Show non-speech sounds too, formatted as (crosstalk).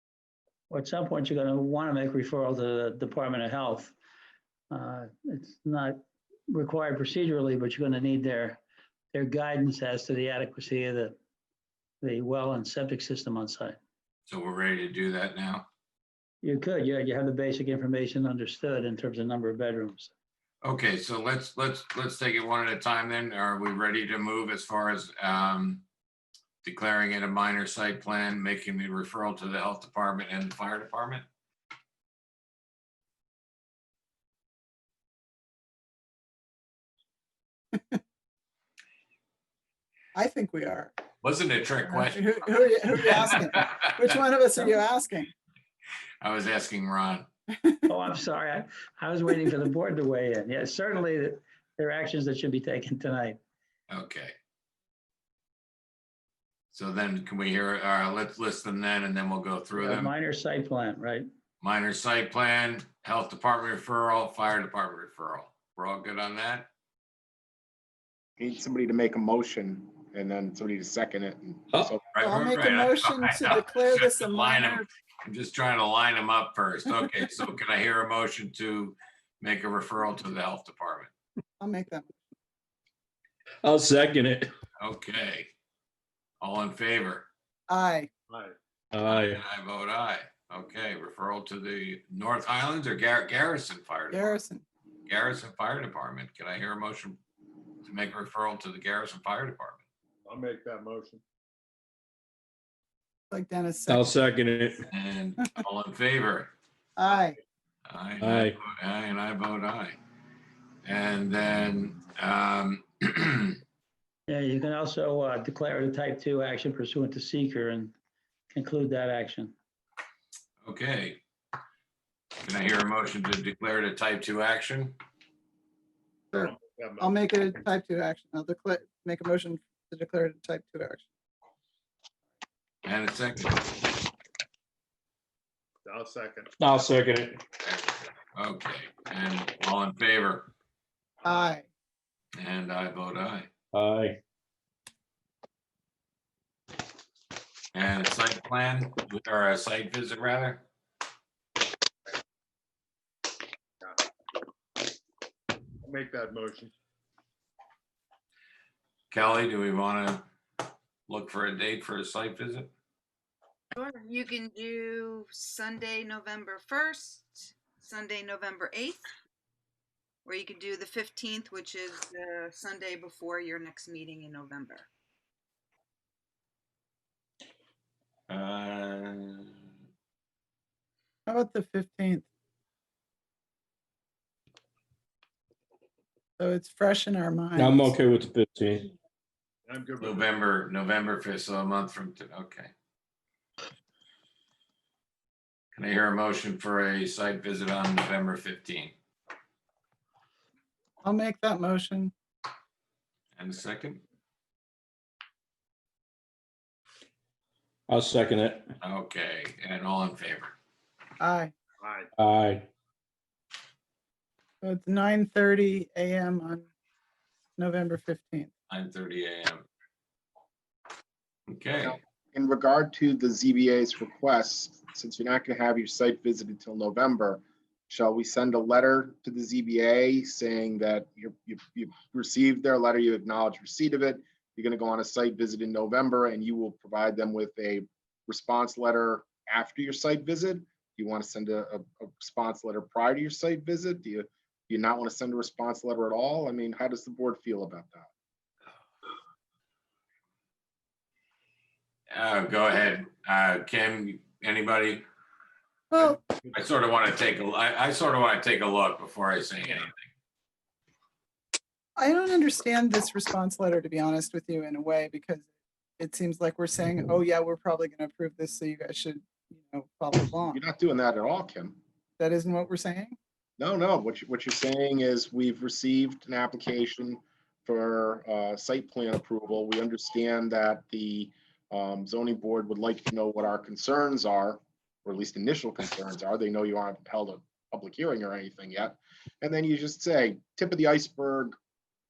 Or at some point, you're gonna wanna make referral to the Department of Health. Uh, It's not required procedurally, but you're gonna need their, their guidance as to the adequacy of the, the well and septic system on site. So we're ready to do that now? You could, yeah, you have the basic information understood in terms of number of bedrooms. Okay, so let's, let's, let's take it one at a time then. Are we ready to move as far as um, declaring it a minor site plan, making the referral to the health department and the fire department? I think we are. Uh, Wasn't a trick question. Who, who are you, who are (laughs) you asking? Which one of us are you asking? I was asking Ron. Oh, I'm sorry, I, I was waiting for the board to weigh in. Yes, certainly, th- there are actions that should be taken tonight. Okay. So then can we hear, uh, let's list them then and then we'll go through A them. minor site plan, right? Minor site plan, health department referral, fire department referral. We're all good on that? Need somebody to make a motion and then somebody to second it. and Oh. so- Right, I'll right, make a right. motion I to know. declare this (laughs) a Line 'em. minor, I'm just trying to line them up (laughs) first. Okay, so can I hear a motion to make a referral to the health department? I'll make that. I'll second it. Okay. All in favor? Aye, Aye. And I vote aye. Okay, referral to the North Highlands or Gar- Garrison Fire Department? Garrison. Garrison Fire Department. Can I hear a motion to make a referral to the Garrison Fire Department? I'll make that motion. Like Dennis I'll said, second it. And (laughs) all in favor? aye. Aye. and I Aye. vote Aye, and I vote aye. And then, um, (clears throat) Yeah, you can also uh, declare it a type two action pursuant to seeker and conclude that action. okay. Can I hear a motion to declare it a type two action? That I'll motion. make it a type two action. I'll declare, make a motion to declare it a type two action. And a second. I'll second. I'll second it. Okay, and all in favor? Aye. And I vote aye. Aye. And site plan, or a site visit rather? I'll Make that motion. Kelly, do we want to look for a date for a site visit? Sure, you can do Sunday, November first, Sunday, November eighth. Or you can do the fifteenth, which is the Sunday before your next meeting in November. Uh, How about the fifteenth? So it's fresh in our minds. I'm okay with the fifteen. I'm good with that. November, November fifth, so a month from, to- okay. Can I hear a motion for a site visit on November fifteenth? I'll make that motion. And a second? I'll second it. Okay, and all in favor? Aye. Aye. Aye. So it's nine thirty AM on November fifteenth. Nine thirty AM. Okay, In regard to the ZBA's request, since you're not going to have your site visit until November, shall we send a letter to the ZBA saying that you- you- you've received their letter, you acknowledge receipt of it, you're going to go on a site visit in November, and you will provide them with a response letter after your site visit? Do you want to send a, a a response letter prior to your site visit? Do you, do you not want to send a response letter at all? I mean, how does the board feel about that? uh, go ahead. Uh, Kim, anybody? Well, I sort of want to take, a. I sort of want to take a look before I say anything. I don't understand this response letter, to be honest with you, in a way, because it seems like we're saying, oh, yeah, we're probably gonna approve this, so you guys should, you know, follow along. You're not doing that at all, Kim. That isn't what we're saying? No, no, what you, what you're saying is we've received an application for, uh, site plan approval. We understand that the, um, zoning board would like to know what our concerns are, or at least initial concerns are. They know you aren't held a public hearing or anything yet. And then you just say, tip of the iceberg